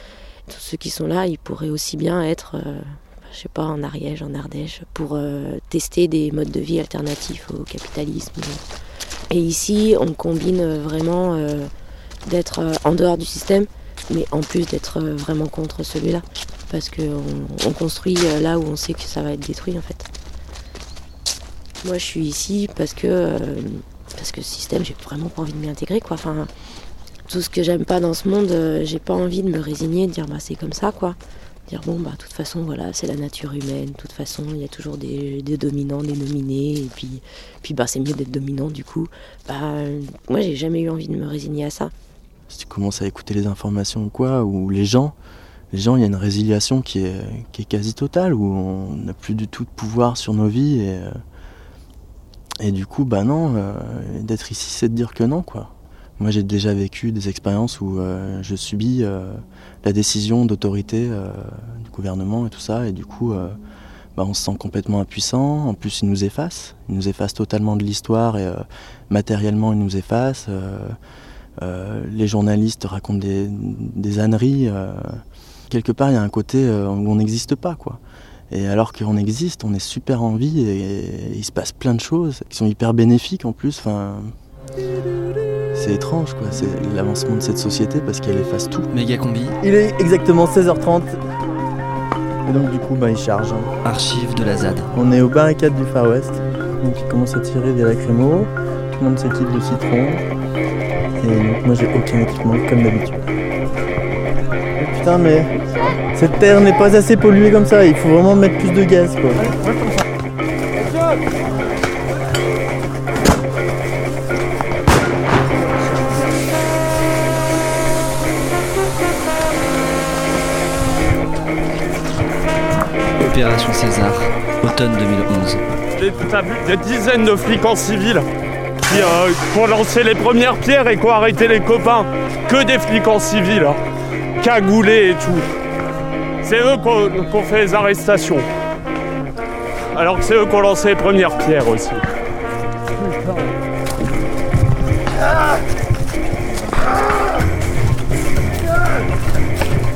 Tous ceux qui sont là, ils pourraient aussi bien être, euh, je sais pas, en Ariège, en Ardèche, pour euh, tester des modes de vie alternatifs au capitalisme. Et ici, on combine vraiment d'être en dehors du système, mais en plus d'être euh, vraiment contre celui-là. Parce qu'on on construit euh, là où on sait que ça va être détruit en fait. Moi, je suis ici parce que, euh, parce que ce système, j'ai vraiment pas envie de m'y intégrer. Quoi. Enfin, tout ce que j'aime pas dans ce monde, j'ai pas envie de me résigner, de dire bah c'est comme ça quoi. Dire bon bah de toute façon voilà c'est la nature humaine, de toute façon il y a toujours des, dominants, des dominés, et puis, puis bah c'est mieux d'être dominant du coup. Bah moi j'ai jamais eu envie de me résigner à ça. Si tu commences à écouter les informations ou quoi, ou les gens, les gens, il y a une résiliation qui est, quasi totale, où on n'a plus du tout de pouvoir sur nos vies, et, euh, et du coup, bah non, euh, d'être ici, c'est de dire que non, quoi. Moi, j'ai déjà vécu des expériences où euh, je subis la décision d'autorité du gouvernement et tout ça, et du coup, bah, on se sent complètement impuissant. En plus, ils nous effacent, ils nous effacent totalement de l'histoire, et matériellement, ils nous effacent. Euh, les journalistes racontent des, des âneries. euh, quelque part, il y a un côté euh, où on n'existe pas, quoi. Et alors qu'on existe, on est super en vie et, et il se passe plein de choses qui sont hyper bénéfiques en plus. Enfin, c'est étrange, quoi. C'est l'avancement de cette société parce qu'elle efface tout. Méga combi. Il est exactement 16h30. Et donc du coup bah il charge. hein. Archive de la ZAD. On est aux barricades du Far West. Donc il commence à tirer des lacrymos. Tout le monde s'équipe de citron. Et donc moi j'ai aucun équipement comme d'habitude. Putain mais cette terre n'est pas assez polluée comme ça, il faut vraiment mettre plus de gaz quoi. Opération César, automne 2011. J'ai- T'as vu des dizaines de flics en civil qui, euh, ont lancé les premières pierres et qui ont les copains. Que des flics en civil, hein. cagoulés et tout. C'est eux qui ont fait les arrestations. Alors que c'est eux qui ont lancé les premières pierres aussi.